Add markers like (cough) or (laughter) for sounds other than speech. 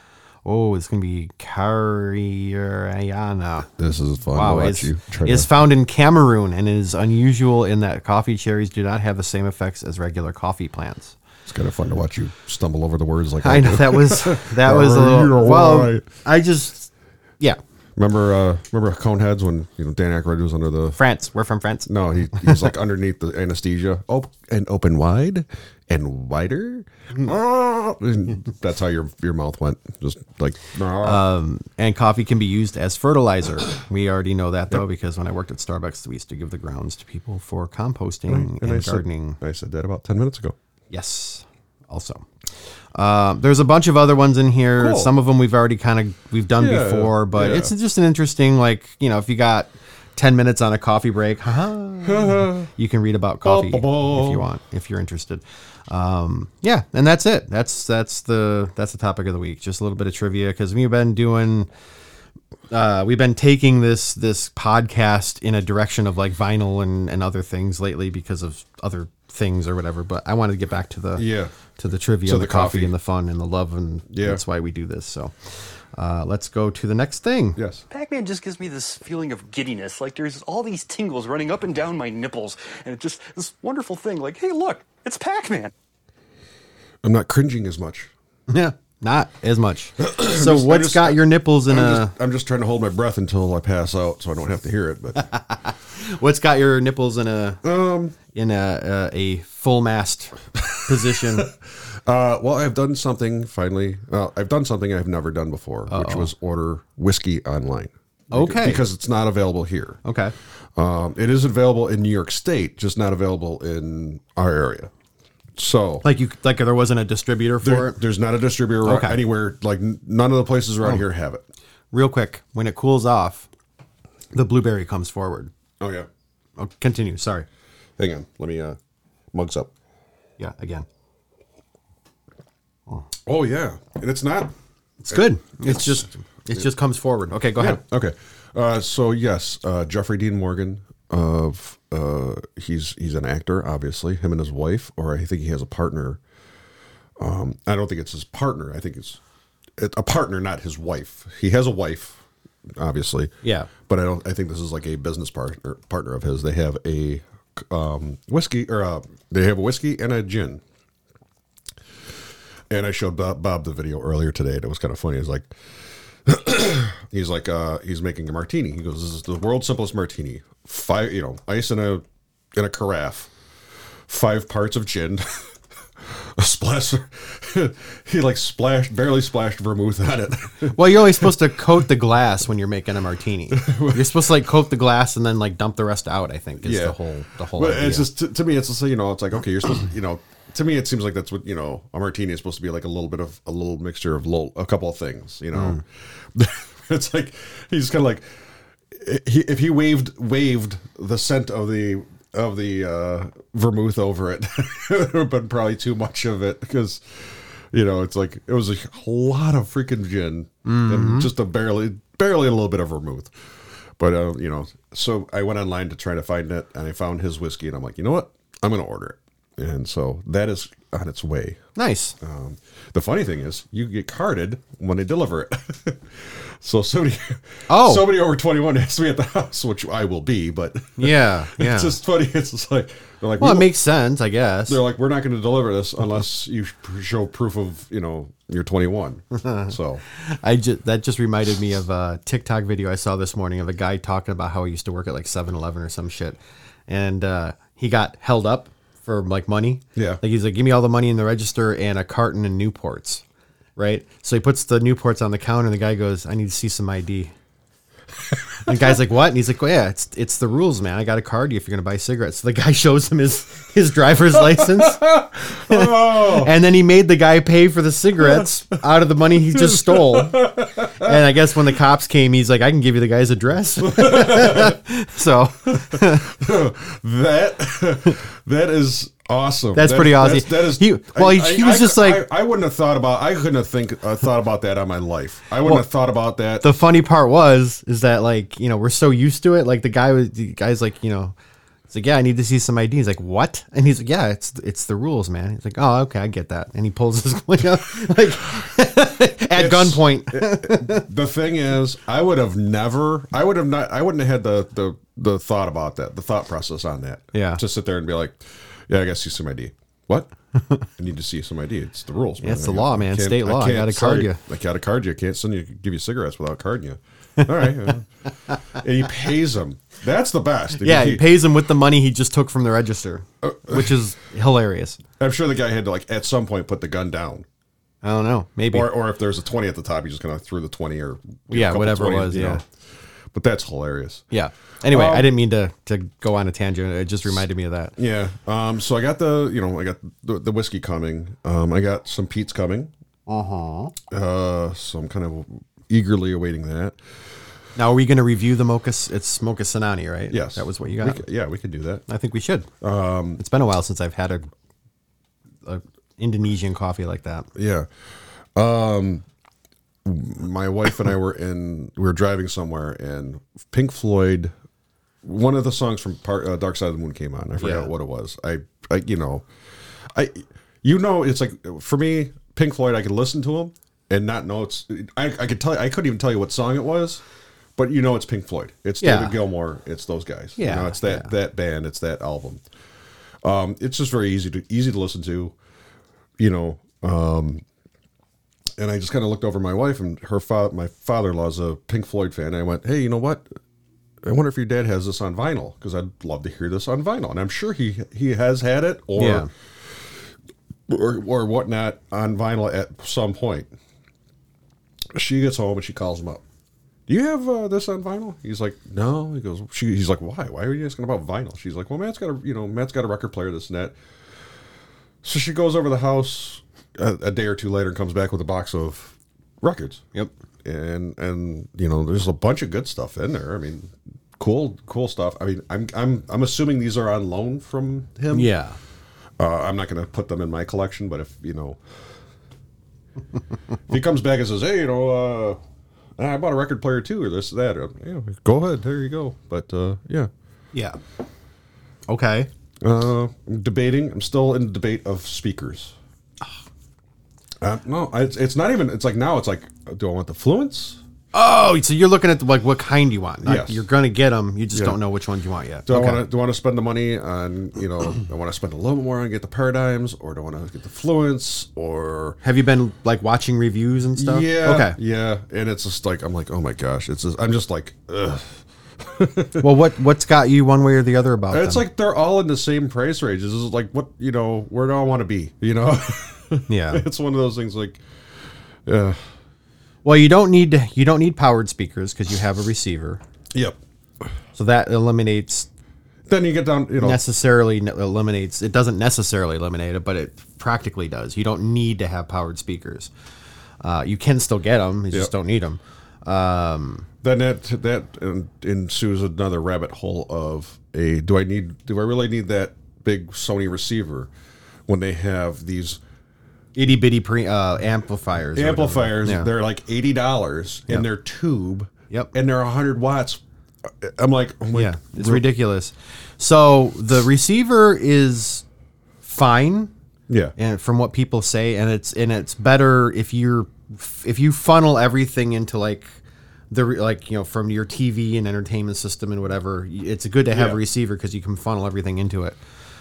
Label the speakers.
Speaker 1: Oh, it's gonna be cariana.
Speaker 2: This is fun
Speaker 1: Wow,
Speaker 2: to
Speaker 1: is,
Speaker 2: watch you try
Speaker 1: is
Speaker 2: to-
Speaker 1: found in Cameroon and is unusual in that coffee cherries do not have the same effects as regular coffee plants.
Speaker 2: It's kind of fun to watch you stumble over the words (laughs) like
Speaker 1: I know
Speaker 2: do.
Speaker 1: that was that was a
Speaker 2: You're
Speaker 1: little well.
Speaker 2: right.
Speaker 1: I just yeah,
Speaker 2: Remember, uh, remember Coneheads when you know Dan Aykroyd was under the
Speaker 1: France. We're from France.
Speaker 2: no, he, he was like (laughs) underneath the anesthesia. Oh, and open wide and wider.
Speaker 1: Mm-hmm.
Speaker 2: Ah, and that's how your your mouth went, just like ah.
Speaker 1: Mm, And coffee can be used as fertilizer. We already know that though because when I worked at Starbucks, we used to give the grounds to people for composting and,
Speaker 2: I
Speaker 1: gardening.
Speaker 2: Said, I said that about ten
Speaker 1: (laughs)
Speaker 2: minutes ago.
Speaker 1: Yes. Also, um, there's a bunch of other ones in here.
Speaker 2: Cool.
Speaker 1: Some of them we've already kind of we've done
Speaker 2: Yeah,
Speaker 1: before, but
Speaker 2: yeah.
Speaker 1: it's just an interesting like you know if you got ten minutes on a coffee break, haha, you can read about coffee if you
Speaker 2: Ba-ba-ba.
Speaker 1: want if you're interested. Um, yeah, and that's it. That's that's the that's the topic of the week. Just a little bit of trivia because we've been doing. Uh, we've been taking this this podcast in a direction of like vinyl and, and other things lately because of other things or whatever. But I wanted to get back to the
Speaker 2: Yeah.
Speaker 1: to the trivia,
Speaker 2: To
Speaker 1: and the,
Speaker 2: the
Speaker 1: coffee,
Speaker 2: coffee.
Speaker 1: and the fun and the love, and
Speaker 2: Yeah.
Speaker 1: that's why we do this. So uh, let's go to the next thing.
Speaker 2: Yes,
Speaker 3: Pac-Man just gives me this feeling of giddiness, like there's all these tingles running up and down my nipples, and it's just this wonderful thing, like, hey, look, it's Pac-Man.
Speaker 2: I'm not cringing as much.
Speaker 1: (laughs) Yeah, Not as
Speaker 2: (coughs)
Speaker 1: much. so what's
Speaker 2: just-
Speaker 1: got your nipples in
Speaker 2: I'm,
Speaker 1: a
Speaker 2: just, I'm just trying to hold my breath until I pass out, so I don't have to hear it.
Speaker 1: (laughs)
Speaker 2: But
Speaker 1: what's got your nipples in a
Speaker 2: um,
Speaker 1: in a uh, a, a full mast
Speaker 2: (laughs)
Speaker 1: position?
Speaker 2: uh, well, I've done something finally. Well, I've done something I've never done before, which was order whiskey online.
Speaker 1: Okay.
Speaker 2: because it's not available here.
Speaker 1: okay.
Speaker 2: Um, it is available in New York State, just not available in our area. So
Speaker 1: Like you like there wasn't a distributor for
Speaker 2: there-
Speaker 1: it.
Speaker 2: there's not a distributor ar-
Speaker 1: Okay.
Speaker 2: anywhere. Like n- none of the places around here have it.
Speaker 1: Real quick, when it cools off, the blueberry comes forward.
Speaker 2: Oh yeah.
Speaker 1: Oh, continue. Sorry.
Speaker 2: Hang on. Let me uh, mugs up.
Speaker 1: Yeah. Again.
Speaker 2: Oh yeah, and it's not.
Speaker 1: It's good. It's just it just comes forward. Okay, go ahead.
Speaker 2: Okay. Uh, so yes, uh, Jeffrey Dean Morgan of uh, he's he's an actor, obviously. Him and his wife, or I think he has a partner. Um, I don't think it's his partner. I think it's it, a partner, not his wife. He has a wife, obviously.
Speaker 1: Yeah.
Speaker 2: But I don't. I think this is like a business partner partner of his. They have a um, whiskey, or uh, they have a whiskey and a gin. And I showed Bob, Bob the video earlier today, and it was kind of funny. It was like, (clears throat) he's like uh he's making a martini he goes this is the world's simplest martini five you know ice in a in a carafe five parts of gin (laughs) a (laughs) splash he like splashed barely splashed vermouth on it (laughs)
Speaker 1: Well, you're only supposed to coat the glass when you're making a
Speaker 2: (laughs)
Speaker 1: martini. You're supposed to like coat the glass and then like dump the rest out. I think is the whole the whole.
Speaker 2: But
Speaker 1: idea.
Speaker 2: it's just to, to me it's just you know it's like okay you're supposed to you know to me it seems like that's what you know a martini is supposed to be like a little bit of a little mixture of lo- a couple of things you know (laughs) it's like he's kind of like he, if he waved waved the scent of the of the uh, vermouth over it, (laughs) there would have been probably too much of it because you know it's like it was a lot of freaking gin and just a barely barely a little bit of vermouth. But uh, you know, so I went online to try to find it, and I found his whiskey, and I'm like, you know what, I'm gonna order it, and so that is on (laughs) its way.
Speaker 1: nice.
Speaker 2: Um, the funny thing is, you get carded when they deliver it. (laughs) so somebody,
Speaker 1: Oh.
Speaker 2: somebody over twenty (laughs) one has to be at the house, which I will be. But (laughs)
Speaker 1: Yeah, yeah.
Speaker 2: it's just funny. (laughs) It's just like they're like,
Speaker 1: well, it
Speaker 2: we-
Speaker 1: makes sense, I guess.
Speaker 2: they're like, we're not going to deliver this unless you sh- show proof of you know you're twenty
Speaker 1: (laughs)
Speaker 2: one. so
Speaker 1: I just that just reminded me of a TikTok video I saw this morning of a guy talking about how he used to work at like 7-Eleven or some shit, and uh, he got held up for like money.
Speaker 2: Yeah.
Speaker 1: like he's like, give me all the money in the register and a carton of Newports, right? So he puts the Newports on the counter, and the guy goes, "I need to see some ID." (laughs) And the guy's like, "What?" And he's like, well, "Yeah, it's it's the rules, man. I got to card you if you're gonna buy cigarettes." So the guy (laughs) shows him his his driver's (laughs) license.
Speaker 2: oh,
Speaker 1: And then he made the guy pay for the cigarettes (laughs) out of the money he just stole. And I guess when the cops came, he's like, I can give you the guy's address. (laughs) so
Speaker 2: (laughs) that (laughs) that is awesome.
Speaker 1: That's
Speaker 2: That-
Speaker 1: pretty awesome.
Speaker 2: that's- That is.
Speaker 1: He- well, he- he was just like-
Speaker 2: I, I wouldn't have thought about. I couldn't have think uh, thought about that on my life. I wouldn't
Speaker 1: Well,
Speaker 2: have thought about that.
Speaker 1: the funny part was, is that like, you know, we're so used to it. Like the guy was, the guy's like, you know, it's like, yeah, I need to see some ID. He's like, what? And he's like, yeah, it's it's the rules, man. He's like, oh, okay, I get that. And he pulls his (laughs) gun out, like at gunpoint.
Speaker 2: the thing is, I would have never, I would have not, I wouldn't have had the the the thought about that, the thought process on that.
Speaker 1: Yeah.
Speaker 2: to sit there and be like, yeah, I got to see some ID.
Speaker 1: (laughs)
Speaker 2: What? I need to see some ID. It's the rules. man.
Speaker 1: it's the law, man.
Speaker 2: can't-
Speaker 1: State law. I
Speaker 2: can't
Speaker 1: gotta
Speaker 2: sell
Speaker 1: card you.
Speaker 2: I got to card you. I can't send you give you cigarettes without carding you. All
Speaker 1: (laughs)
Speaker 2: right. uh, and he pays him. That's the best.
Speaker 1: Yeah,
Speaker 2: (laughs)
Speaker 1: he pays him with the money he just took from the register, which is hilarious.
Speaker 2: I'm sure the guy had to like at some point put the gun down.
Speaker 1: I don't know. Maybe.
Speaker 2: Or, or if there's a 20 at the top, he just kind of threw the 20 or
Speaker 1: Yeah,
Speaker 2: couple
Speaker 1: whatever it
Speaker 2: 20s,
Speaker 1: was,
Speaker 2: you
Speaker 1: yeah.
Speaker 2: know. But that's hilarious.
Speaker 1: Yeah. Anyway,
Speaker 2: Um,
Speaker 1: I didn't mean to to go on a tangent. It just reminded me of that.
Speaker 2: Yeah. Um. So I got the you know I got the, the whiskey coming. Um. I got some Pete's coming.
Speaker 1: Uh-huh.
Speaker 2: Uh huh. Uh. So I'm kind of eagerly awaiting that.
Speaker 1: Now, are we going to review the mocha? s- It's mocha Sanani, right?
Speaker 2: Yes.
Speaker 1: that was what you
Speaker 2: We
Speaker 1: got.
Speaker 2: c- yeah, we could do that.
Speaker 1: I think we should. Um, it's been a while since I've had a, a Indonesian coffee like that.
Speaker 2: Yeah. Um. My wife and I were in we were driving somewhere and Pink Floyd. One of the songs from Par uh, Dark Side of the Moon came on. I forgot
Speaker 1: Yeah.
Speaker 2: what it was. I, I, you know, I, you know, it's like for me, Pink Floyd. I could listen to them and not know it's. I, I could tell. I couldn't even tell you what song it was, but you know, it's Pink Floyd. It's
Speaker 1: Yeah.
Speaker 2: David Gilmour. It's those guys. you
Speaker 1: Yeah,
Speaker 2: know, it's that
Speaker 1: yeah.
Speaker 2: that band. It's that album. Um, it's just very easy to easy to listen to. You know, um, and I just kind of looked over my wife and her fa- my father in law's a Pink Floyd fan. And I went, hey, you know what? I wonder if your dad has this on vinyl because I'd love to hear this on vinyl, and I'm sure he he has had it or
Speaker 1: yeah.
Speaker 2: or, or whatnot on vinyl at some point. She gets home and she calls him up. Do you have uh, this on vinyl? He's like, no. He goes, she, he's like, why? Why are you asking about vinyl? She's like, well, Matt's got a, you know, Matt's got a record player, this and that. So she goes over to the house a, a day or two later and comes back with a box of records.
Speaker 1: Yep.
Speaker 2: And and you know, there's a bunch of good stuff in there. I mean, cool, cool stuff. I mean, I'm I'm I'm assuming these are on loan from him.
Speaker 1: Yeah.
Speaker 2: Uh, I'm not going to put them in my collection, but if you know, if he comes back and says, "Hey, you know, uh, I bought a record player too, or this, that," uh, you know, go ahead, there you go. But uh, yeah,
Speaker 1: Yeah. Okay.
Speaker 2: uh, I'm debating. I'm still in the debate of speakers.
Speaker 1: Ah.
Speaker 2: Uh, no, I- it's, it's not even. It's like now. It's like, do I want the Fluence?
Speaker 1: Oh, so you're looking at the, like what kind you want. Not-
Speaker 2: Yes.
Speaker 1: You're gonna get them. You just
Speaker 2: Yeah.
Speaker 1: don't know which ones you want yet.
Speaker 2: Do
Speaker 1: okay.
Speaker 2: I want to do I want to spend the money on you
Speaker 1: (clears throat)
Speaker 2: know? I want to spend a little more on get the paradigms, or do I want to get the Fluence, or
Speaker 1: Have you been like watching reviews and stuff?
Speaker 2: Yeah.
Speaker 1: Okay.
Speaker 2: (laughs) Yeah, and it's just like I'm like, oh my gosh, it's just, I'm just like, ugh.
Speaker 1: Well, what what's got you one way or the other about
Speaker 2: it's
Speaker 1: them?
Speaker 2: like they're all in the same price range. It's just like what you know, where do I want to be? You know, (laughs)
Speaker 1: yeah.
Speaker 2: it's one of those things like, yeah,
Speaker 1: Well, you don't need you don't need powered speakers because you have a receiver,
Speaker 2: yep.
Speaker 1: so that eliminates
Speaker 2: Then you get down, you know,
Speaker 1: necessarily ne- eliminates it doesn't necessarily eliminate it, but it practically does. You don't need to have powered speakers. Uh, you can still get them. You
Speaker 2: Yep.
Speaker 1: just don't need them.
Speaker 2: then that that en- ensues another rabbit hole of a do I need do I really need that big Sony receiver when they have these
Speaker 1: Itty bitty pre uh, amplifiers. or
Speaker 2: amplifiers.
Speaker 1: whatever. Yeah.
Speaker 2: They're like eighty dollars in and they're tube.
Speaker 1: Yep.
Speaker 2: And they're hundred watts. I'm like, oh my
Speaker 1: Yeah, it's ridiculous. So the receiver is fine,
Speaker 2: Yeah.
Speaker 1: and from what people say, and it's and it's better if you're if you funnel everything into like the re- like you know from your TV and entertainment system and whatever. y- It's good to have a
Speaker 2: Yeah.
Speaker 1: receiver because you can funnel everything into it.